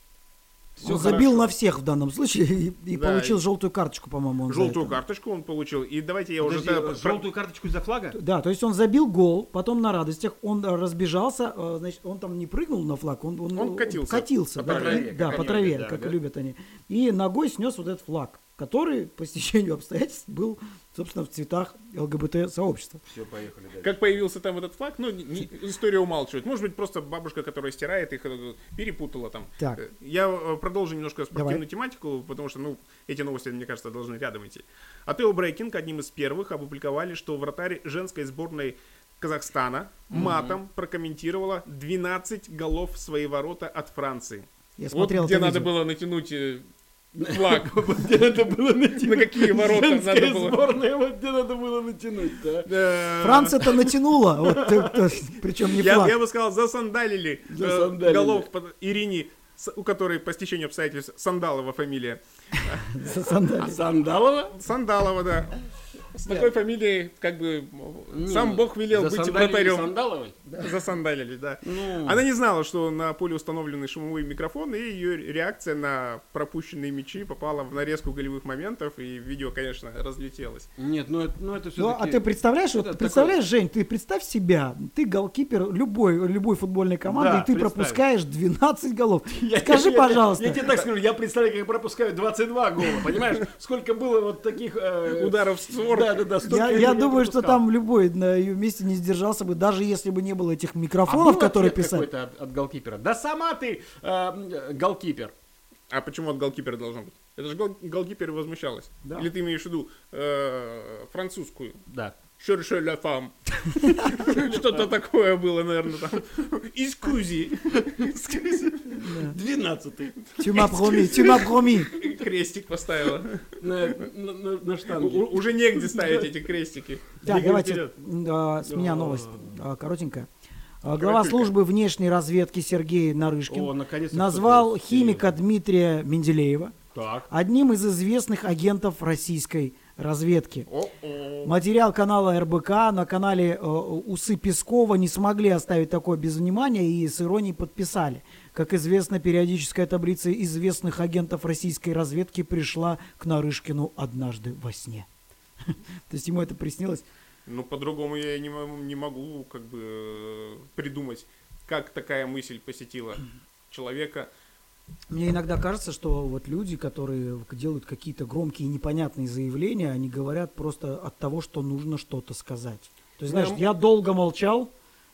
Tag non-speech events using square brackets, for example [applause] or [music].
он Всё забил хорошо. на всех в данном случае и, и Да, получил и- желтую карточку, по-моему. он за Желтую это. карточку он получил. И давайте я Подожди, уже... э, тогда про- желтую карточку из-за флага? Да, то есть он забил гол, потом на радостях он э, разбежался, э, значит, он там не прыгнул на флаг, он, он, Он э, катился катился, по да, траве, и- как да, они по любят, траве, да, как да. любят они. И ногой снес вот этот флаг, который по [laughs] стечению обстоятельств был, собственно, в цветах ЛГБТ-сообщества. Все, поехали дальше. Как появился там этот флаг, ну, не- не- история умалчивает. Может быть, просто бабушка, которая стирает их, э, перепутала там. Так. Э, Я э, продолжу немножко спортивную Давай. тематику, потому что, ну, эти новости, мне кажется, должны рядом идти. Атео Брейкинг одним из первых опубликовали, что вратарь женской сборной Казахстана матом прокомментировала 12 голов в свои ворота от Франции. Я вот смотрел где это надо видео. было натянуть [laughs] э, флаг. На какие ворота надо было. сборная, вот где надо было натянуть, да? Э, Франция-то натянула, причем не Я, я флаг. бы сказал, засандалили, э, Засандалили. голов под- Ирине, с- у которой по стечению обстоятельств Сандалова фамилия. за сандали. Сандалова? Сандалова, да. С такой фамилией, как бы, м, сам Не, Бог велел быть засандалили вратарем. типа Сандаловой? [laughs] Засандалили, да. Ну. Она не знала, что на поле установлены шумовые микрофоны, и ее реакция на пропущенные мячи попала в нарезку голевых моментов, и видео, конечно, разлетелось. Нет, ну это, ну это Ну, все-таки... а ты представляешь, вот это представляешь, Жень, ты представь себя, ты голкипер любой, любой футбольной команды, Да, и ты представь. пропускаешь 12 голов. Скажи, [laughs] пожалуйста, Я, тебе так скажу, я представляю, как пропускаю 22 гола, понимаешь? Сколько было вот таких... э, Ударов в створ. Да-да-да, я, столько я не думаю, что пропускал. там любой на ее месте не сдержался бы, даже если бы не было этих А микрофонов, был которые ответ писали. какой-то от, от голкипера? Да сама ты э, м, голкипер. А почему от голкипера должно быть? Это же гол- голкипер возмущалась. Да. Или ты имеешь в виду э, французскую? Да. Шерше ля фам. [laughs] Что-то такое было, наверное, там. Искузи. 12 [laughs] Тюма Пхоми, Тюма Пхоми. Крестик поставила. на, на- на- на штанге. У- Уже негде ставить эти крестики. Так, Двигаем давайте вперед. а, с меня новость а, коротенькая. А, Глава Коротенькая. службы внешней разведки Сергей Нарышкин О, наконец-то назвал кто-то химика Дмитрия Менделеева Так. одним из известных агентов российской разведки. О-о. Материал канала РБК на канале э, Усы Пескова не смогли оставить такое без внимания и с иронией подписали. Как известно, периодическая таблица известных агентов российской разведки пришла к Нарышкину однажды во сне. [laughs] То есть ему это приснилось. Ну, по-другому я не мо- не могу как бы э, придумать, как такая мысль посетила человека. Мне иногда кажется, что вот люди, которые делают какие-то громкие непонятные заявления, они говорят просто от того, что нужно что-то сказать. То есть, Ну, знаешь, я- я долго молчал,